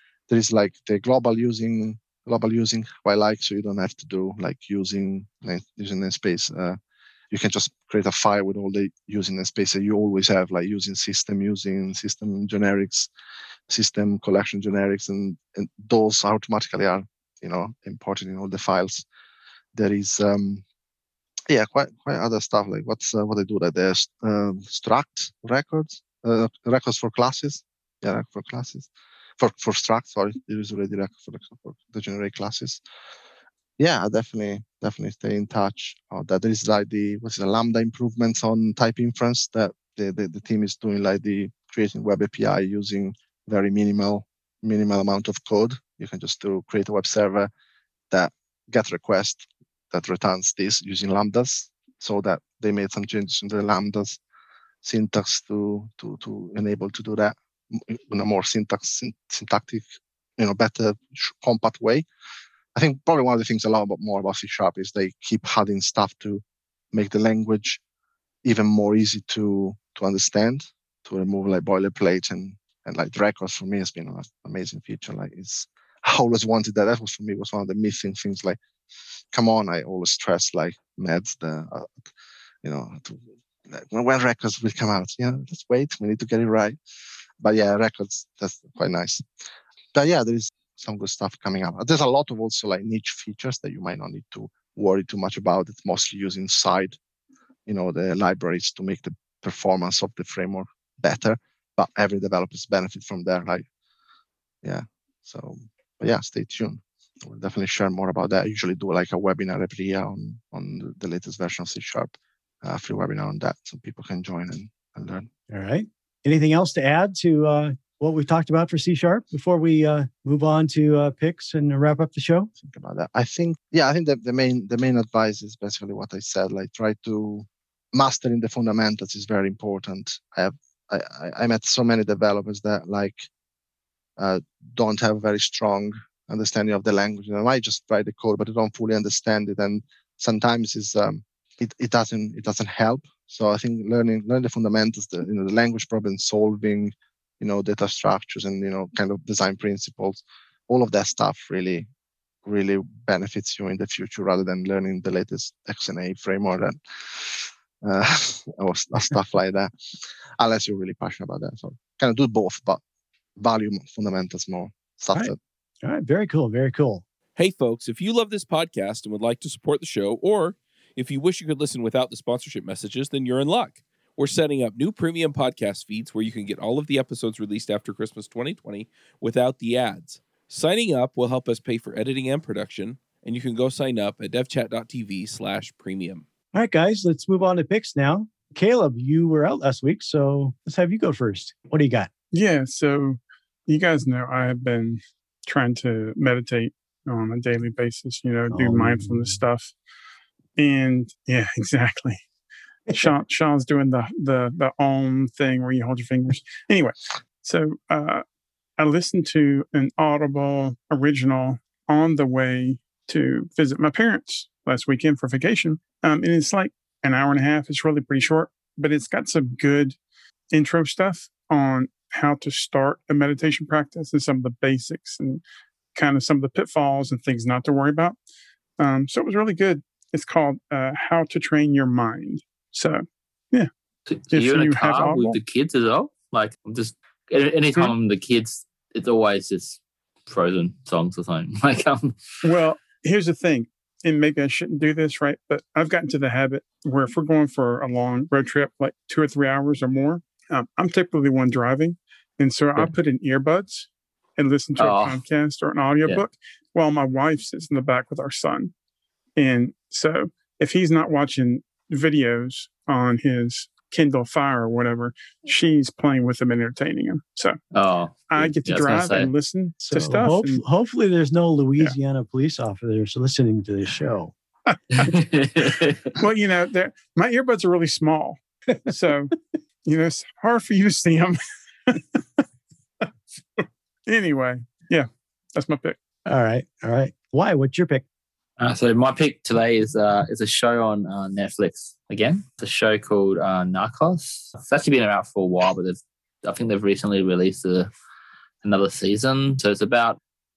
there is like the global using global using quite like so you don't have to do like using like using the space uh, you can just create a file with all the using the space that you always have, like using system, using system generics, system collection generics, and, and those automatically are, you know, imported in all the files. There is, um, yeah, quite quite other stuff like what's uh, what they do that there's uh, struct records, uh, records for classes, yeah, for classes, for for struct. Sorry, there is already record for for the generate classes. Yeah, definitely, definitely stay in touch. Uh, that is like the what's the lambda improvements on type inference that the, the, the team is doing, like the creating web API using very minimal minimal amount of code. You can just do create a web server that get request that returns this using lambdas, so that they made some changes in the lambdas syntax to to to enable to do that in a more syntax syntactic, you know, better compact way. I think probably one of the things I love about more about C Sharp is they keep adding stuff to make the language even more easy to to understand, to remove like boilerplate and and like records for me has been an amazing feature. Like it's I always wanted that. That was for me was one of the missing things. Like, come on, I always stress like Mads the uh, you know to, like, when, when records will come out. Yeah, let's wait. We need to get it right. But yeah, records that's quite nice. But yeah, there is some good stuff coming up. There's a lot of also like niche features that you might not need to worry too much about. It's mostly used inside, you know, the libraries to make the performance of the framework better. But every developers benefit from there. Like, yeah. So, yeah, stay tuned. We'll definitely share more about that. I usually do like a webinar every year on on the latest version of C Sharp, uh, free webinar on that, so people can join and, and learn. All right. Anything else to add to uh, what we've talked about for C sharp before we uh, move on to uh, picks and wrap up the show? Think about that. I think, yeah, I think that the main the main advice is basically what I said. Like, try to mastering the fundamentals is very important. I have I, I met so many developers that like uh, don't have a very strong understanding of the language. And they might just write the code, but they don't fully understand it, and sometimes it's um, it, it doesn't it doesn't help. So I think learning learn the fundamentals, the you know the language problem solving, you know data structures and you know kind of design principles all of that stuff really really benefits you in the future rather than learning the latest xna framework and uh, or stuff like that unless you're really passionate about that. So kind of do both but value fundamentals more stuff all right. That, all right. Very cool. Very cool. Hey folks if you love this podcast and would like to support the show or if you wish you could listen without the sponsorship messages then you're in luck we're setting up new premium podcast feeds where you can get all of the episodes released after Christmas 2020 without the ads. Signing up will help us pay for editing and production, and you can go sign up at devchat.tv slash premium. All right, guys, let's move on to picks now. Caleb, you were out last week, so let's have you go first. What do you got? Yeah, so you guys know I have been trying to meditate on a daily basis, you know, do oh. mindfulness stuff. And yeah, exactly. Shawn, Shawn's doing the the the om thing where you hold your fingers. Anyway, so uh, I listened to an Audible original on the way to visit my parents last weekend for vacation, um, and it's like an hour and a half. It's really pretty short, but it's got some good intro stuff on how to start a meditation practice and some of the basics and kind of some of the pitfalls and things not to worry about. Um, so it was really good. It's called uh, How to Train Your Mind. So, yeah. So you in a car with the kids as well? Like, I'm just anytime hmm? the kids, it's always just frozen songs or something. Like, um, well, here's the thing, and maybe I shouldn't do this, right? But I've gotten to the habit where if we're going for a long road trip, like two or three hours or more, um, I'm typically one driving, and so yeah. I put in earbuds and listen to oh. a podcast or an audiobook yeah. while my wife sits in the back with our son. And so if he's not watching videos on his Kindle Fire or whatever, she's playing with him and entertaining him. So oh, I get to drive and listen so to stuff. Hope, and, hopefully, there's no Louisiana yeah. police officers listening to this show. well, you know, my earbuds are really small, so you know it's hard for you to see them. anyway, yeah, that's my pick. All right, all right. Wai? What's your pick? Uh, so my pick today is uh, is a show on uh, Netflix again. It's a show called uh, Narcos. It's actually been around for a while, but I think they've recently released a, another season. So it's about